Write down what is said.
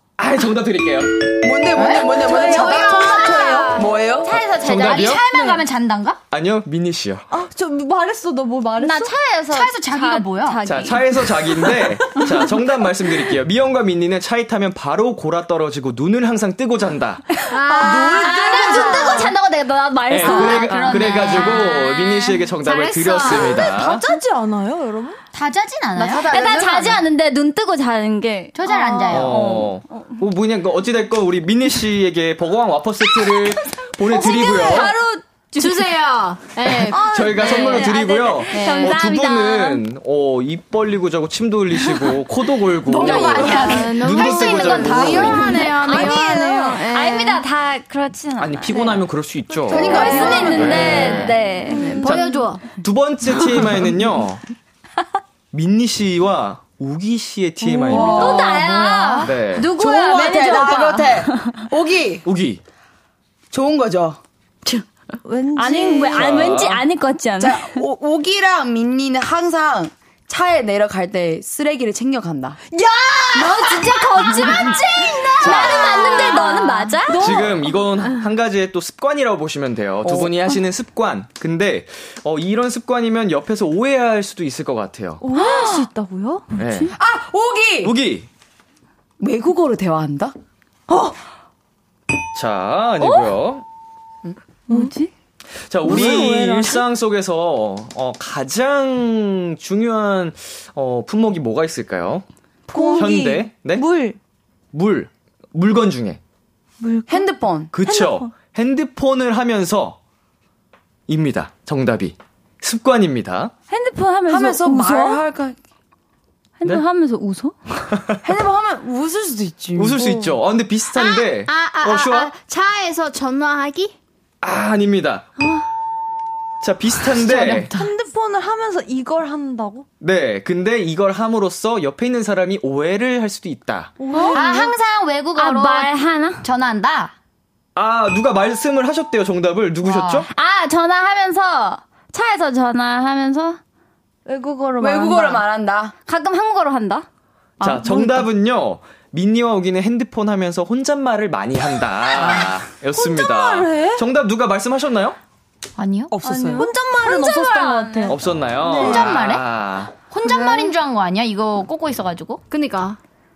아, 정답 드릴게요. 뭔데 뭔데 뭔데 뭔데 정답 정답 저예요. 뭐예요? 차에서 자자. 아니 네. 정답이요? 차에만 가면 잔단가? 아니요, 민니 씨요. 아, 저 말했어. 너 뭐 말했어? 나 차에서 차에서 자기가 뭐야? 자, 차에서 자기인데, 자, 정답 말씀드릴게요. 미영과 민니는 차에 타면 바로 골아 떨어지고 눈을 항상 뜨고 잔다. 나눈 뜨고 잔다고 내가 나 예, 말했어. 그래, 그러네. 가지고 민니 씨에게 정답을 잘했어. 드렸습니다. 다 짜지 않아요, 여러분? 다 자진 않아요? 나 자지 않는데 눈 뜨고 자는 게 저 잘 네. 안 자요. 어, 뭐, 뭐냐, 그 어찌됐건 우리 민니 씨에게 버거왕 와퍼 세트를 어, 보내드리고요. 주세요. 네. 저희가 아, 선물로 드리고요. 네, 어, 두 감사합니다. 분은 어, 입 벌리고 자고 침도 흘리시고 코도 골고 아, 눈도 아, 할수 뜨고 있는 건다 자고. 미안해요. 아니에요. 아, 네. 아닙니다. 다 그렇진 않아요. 아니 피곤하면 그럴 수 있죠. 그럴 그러니까. 수는 있는데 네. 음. 음, 보여줘. 두 번째 TMI는요. 민니 씨와 우기 씨의 TMI입니다. 또 아. 나야. 네. 좋은 거 같아. 나 그거 같아. 오기 우기. 좋은 거죠. 왠지. 아니 왜 아, 왠지 아닐 것 같지 않아? 자 오, 오기랑 민니는 항상 차에 내려갈 때 쓰레기를 챙겨간다. 너 진짜 거짓말쟁이다. 나는 맞는데 너는 맞아? 지금 어. 이건 한 가지의 또 습관이라고 보시면 돼요. 두 분이 하시는 습관. 근데 어, 이런 습관이면 옆에서 오해할 수도 있을 것 같아요. 오해할 수 있다고요? 네. 아 오기 우기. 외국어로 대화한다? 자 아니고요. 어? 뭐지? 자 우리 무슨 오해를 하지? 일상 속에서 어, 가장 중요한 어, 품목이 뭐가 있을까요? 공기, 현대, 네? 물, 물 물건 중에. 핸드폰. 그쵸. 핸드폰. 을 하면서, 입니다. 정답이. 습관입니다. 핸드폰 하면서, 하면서 웃어? 말할까? 핸드폰 네? 하면서 웃어? 핸드폰 하면 웃을 수도 있지. 웃을 수 있죠. 아, 근데 비슷한데. 아, 아, 아, 어, 슈아? 아, 차에서 전화하기? 아, 아닙니다. 자, 비슷한데. 핸드폰을 하면서 이걸 한다고? 네. 근데 이걸 함으로써 옆에 있는 사람이 오해를 할 수도 있다. 아 항상 외국어로 아말 하나? 전화한다. 아, 누가 말씀을 하셨대요. 정답을. 누구셨죠? 아 전화하면서 차에서 전화하면서 외국어로 말한다. 외국어를 말한다. 가끔 한국어로 한다. 자, 정답은요. 민니와 우기는 핸드폰 하면서 혼잣말을 많이 한다. 였습니다. 혼잣말을 해? 정답 누가 말씀하셨나요? 아니요. 없었어요. 혼잣말은 없었던 것 같아요. 없었나요? 혼잣말해? 아. 혼잣말인 줄 한 거 아니야? 이거 꽂고 있어가지고. 그니까.